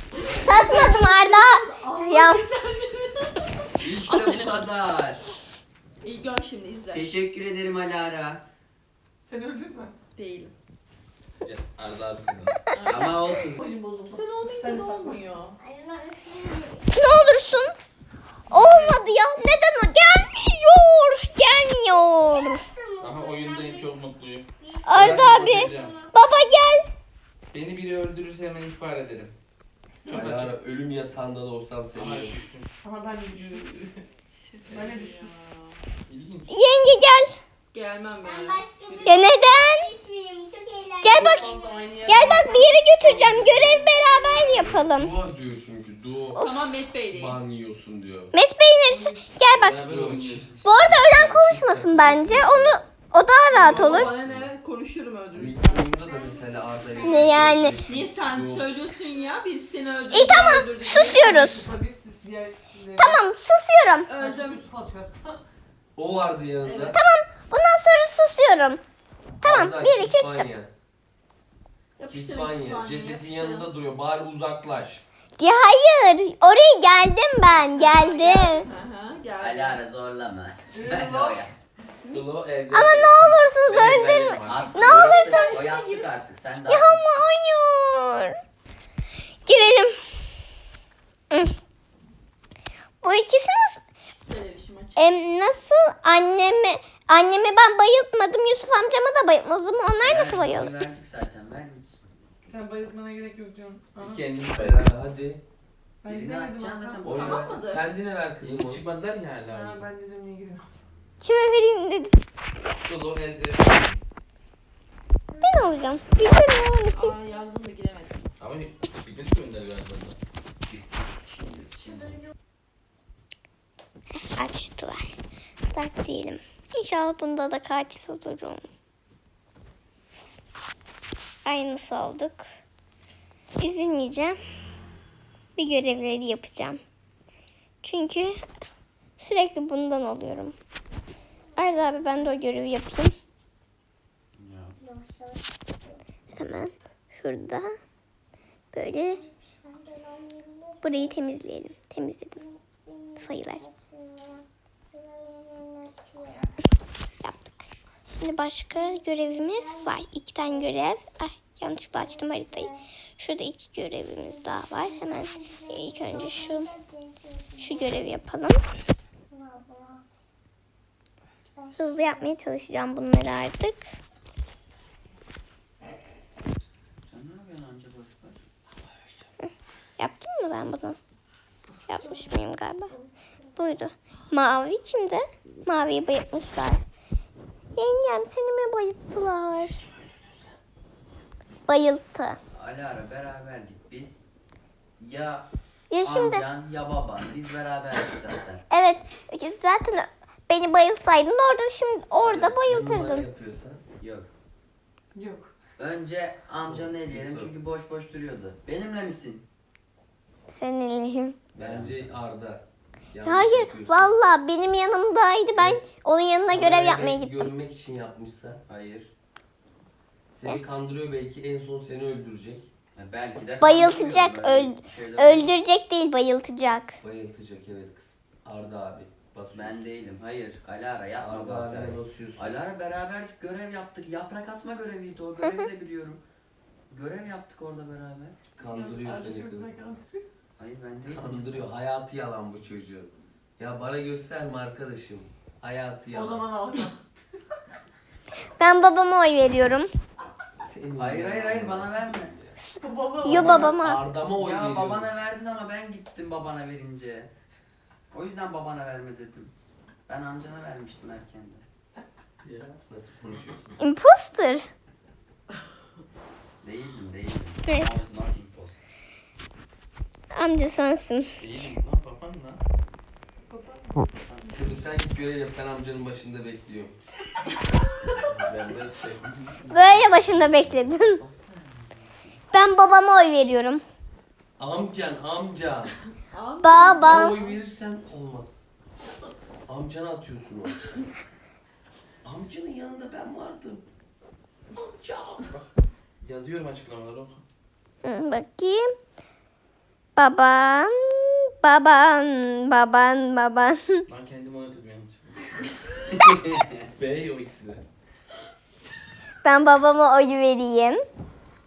Satmadım Arda. Ya İşte bu kadar. İyi gör şimdi izle. Teşekkür ederim Alara. Sen öldün mü? Değilim. Arda abi kazandı. Ama olsun. Bozuldu. Sen olmayınca ne olmuyor? Ne olursun. Olmadı ya. Neden o? Gelmiyor. Gelmiyor. Aha oyundayım çok mutluyum. Arda Ben abi. kurtaracağım. Baba gel. Beni biri öldürürse hemen ihbar ederim. Çok Alara açık. ölüm yatağında da olsam seni Aha öldürürüm. düştüm. Ama ben de düştüm. Ben de düştüm. İlginç. Yenge gel. Gelmem Ben başka bir Ya neden? düşmeyeyim. Çok eğlenceli. Gel bak. Gel bak bir yere götüreceğim. Görev beraber yapalım. Dua diyor çünkü. Dua. Tamam Met Bey'leyim. Ban yiyorsun diyor. Met Bey neresi? Gel bak. Beraber oynayacağız. Bu arada ölen konuşmasın bence. Onu o daha rahat olur. Bana ne? Konuşurum öldürürsem. Oyunda da mesela Arda'yı... Ne yani? Niye sen söylüyorsun ya? Birisi seni öldürdü. İyi tamam. öldürdü. Susuyoruz. Tabii siz diğer... Tamam susuyorum. Öldüm. Yusuf atıyor. O vardı yanında. Evet. Sonra susuyorum. Tamam. Arda, 1 2 3 Kispanya. Yapıştırın Kispanya. İspanya, Cesetin yanında duruyor. Bari uzaklaş. Ya hayır. Oraya geldim ben. Geldim. Aha, geldi. Alara zorlama. Yürü Ben de o yaptım. Ama ne olursunuz öldürme. Artık Ne olursun- O yaptık artık. Sen de Ya ama hayır. Girelim. Hı. Bu ikisi nasıl? Televizyon aç. Em, nasıl annemi annemi ben bayıltmadım Yusuf amcama da bayıltmadım onlar nasıl bayıldı? Verdik zaten verdik. Sen bayıltmana gerek yok canım. Biz kendimiz Hadi beraber. hadi. Ben Birini izlemedim atacaksın zaten. Tamam mıdır? Kendine ver kızım. Çıkmadılar ya hala. Ha, ben de diyorum niye giriyorum. Kime vereyim dedim. Glow ezdi. Ben alacağım. Biliyorum onu. Aa yazdım da giremedim. Ama bildirik gönder galiba. Şimdi, şimdi. Açtılar. Start diyelim. İnşallah bunda da katil olurum. Aynısı olduk. Üzülmeyeceğim. Bir görevleri yapacağım. Çünkü sürekli bundan oluyorum. Arda abi ben de o görevi yapayım. Hemen şurada. Böyle burayı temizleyelim. Temizledim. Sayılar. Yaptık. Şimdi başka görevimiz var. İki tane görev. Ay yanlışlıkla açtım haritayı. Şurada iki görevimiz daha var. Hemen ilk önce şu şu görevi yapalım. Hızlı yapmaya çalışacağım bunları artık. Yaptım mı ben bunu? Yapmış mıyım galiba? Buydu. Mavi kimde? Maviyi bayıltmışlar. Yengem seni mi bayılttılar? Bayılttı. Alara beraberdik biz. Ya Ya şimdi amcan ya baban. Biz beraberdik zaten. evet zaten beni bayılsaydın orada şimdi orada Numara bayıltırdın. yapıyorsan. Yok. Yok. Önce amcanı eleyelim çünkü boş boş duruyordu. Benimle misin? Seninleyim. Bence Arda. Yanlış Hayır yapıyorsun. valla benim yanımdaydı. Ben onun yanına Ama görev evet, yapmaya gittim. Görünmek için yapmışsa. Hayır. Seni kandırıyor belki en son seni öldürecek. Ya belki de Bayıltacak, öl- şeyler. Öldürecek değil bayıltacak. Bayıltacak evet kızım. Arda abi. Basıyorsun. Ben değilim. Hayır. Alara yapma. Arda hatayı. abine basıyorsun. Alara beraber görev yaptık. Yaprak atma göreviydi o. Görevi de biliyorum. Görev yaptık orada beraber. Kandırıyor seni kızım. Hayır ben değilim. Kandırıyor. Hayatı yalan bu çocuğun. Ya bana gösterme arkadaşım. Hayatı yalan. O zaman al. Ben babama oy veriyorum. Senin Hayır hayır hayır bana verme. Baba. Yo babama. Arda'ma oy ya veriyorum. babana verdin ama ben gittim babana verince. O yüzden babana verme dedim. Ben amcana vermiştim erkenden. Ya, nasıl konuşuyorsun? Imposter. Değildim değildim. Evet. I was not imposter. Amca sensin. Değilim lan baban lan. Kızım sen git görev yap. Ben amcanın başında bekliyorum. Ben de şey. Böyle başında bekledin. Ben babama oy veriyorum. Amcan amcan. Bana Baba. oy verirsen olmaz. Amcana atıyorsun o. Amcanın yanında ben vardım. Amca. Yazıyorum açıklamaları. Hı, bakayım. Baban. Baban. Baban. Baban. Ben kendimi oynatıyordum yanlış. B o ikisi de. Ben babama oy vereyim.